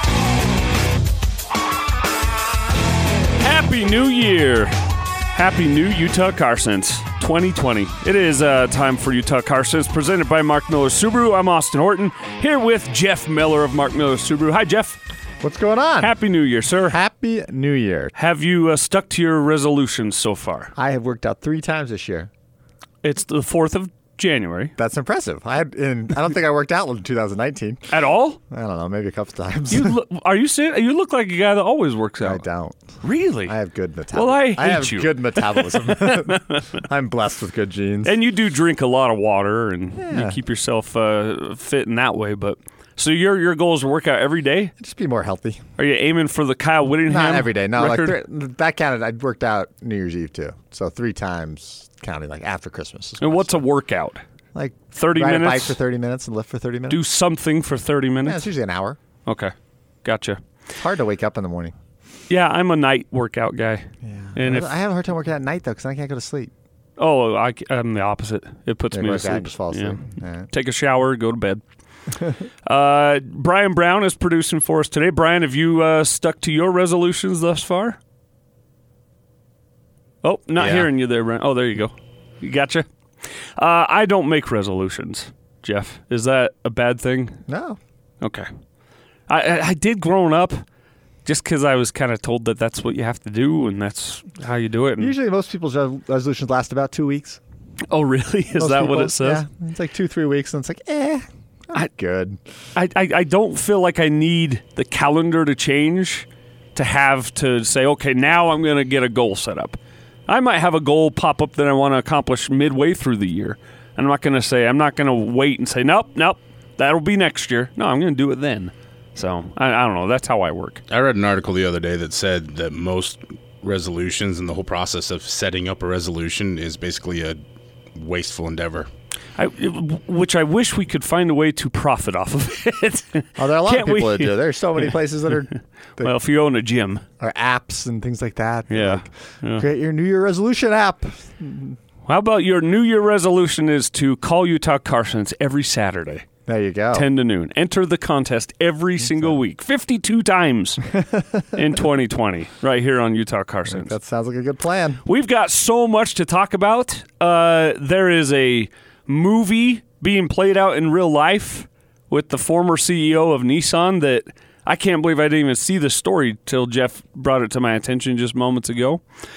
Happy New Year! Happy New Utah Carsons 2020. It is uh, time for Utah Carsons presented by Mark Miller Subaru. I'm Austin Horton here with Jeff Miller of Mark Miller Subaru. Hi, Jeff. What's going on? Happy New Year, sir. Happy New Year. Have you uh, stuck to your resolutions so far? I have worked out three times this year. It's the 4th of January. That's impressive. I had in I don't think I worked out in 2019. At all? I don't know, maybe a couple times. You look, are you ser- You look like a guy that always works out. I don't. Really? I have good metabolism. Well, I hate have you. good metabolism. I'm blessed with good genes. And you do drink a lot of water, and you Yeah. keep yourself uh, fit in that way. But so your your goal is to work out every day. Just be more healthy. Are you aiming for the Kyle Whittingham? Not every day. No, record? like three, that counted. I worked out New Year's Eve too, so three times counting, like after Christmas. and what's a workout? like 30 ride a bike minutes? for 30 minutes and lift for 30 minutes? Do something for thirty yeah, it's minutes. usually an hour. Okay, gotcha. It's hard to wake up in the morning. Yeah, I'm a night workout guy. And I, if I have a hard time working out at night though, because I can't go to sleep. oh, I, am the opposite. It puts Yeah, me to work out, sleep. just fall Yeah. asleep. Yeah. Take a shower, go to bed. uh, Brian Brown is producing for us today. Brian, have you uh, stuck to your resolutions thus far? Oh, not Yeah. hearing you there, Brian. Oh, there you go. You gotcha. Uh, I don't make resolutions, Jeff. Is that a bad thing? No, Okay. I, I, I did growing up just because I was kind of told that that's what you have to do and that's how you do it. and- Usually, most people's re- resolutions last about two weeks. oh, really? Is Most that what people, it says? Yeah, it's like two, three weeks, and it's like, eh, i good. I, I, I don't feel like I need the calendar to change to have to say, okay, now I'm going to get a goal set up. I might have a goal pop up that I want to accomplish midway through the year. And I'm not going to say, I'm not going to wait and say, nope, nope, that'll be next year. No, I'm going to do it then. So I, I don't know. That's how I work. I read an article the other day that said that most resolutions and the whole process of setting up a resolution is basically a wasteful endeavor. I, which I wish we could find a way to profit off of it. Oh, there are a lot Can't of people we- that do. There's so many places that are, that Well, if you own a gym, are apps and things like that. yeah. Create your New Year resolution app. How about your New Year resolution is to call Utah Carson's every Saturday? There you go. 10 to noon. Enter the contest every single week, 52 times in 2020, right here on Utah Carson. That sounds like a good plan. We've got so much to talk about. Uh, there is a movie being played out in real life with the former CEO of Nissan that I can't believe I didn't even see the story till Jeff brought it to my attention just moments ago.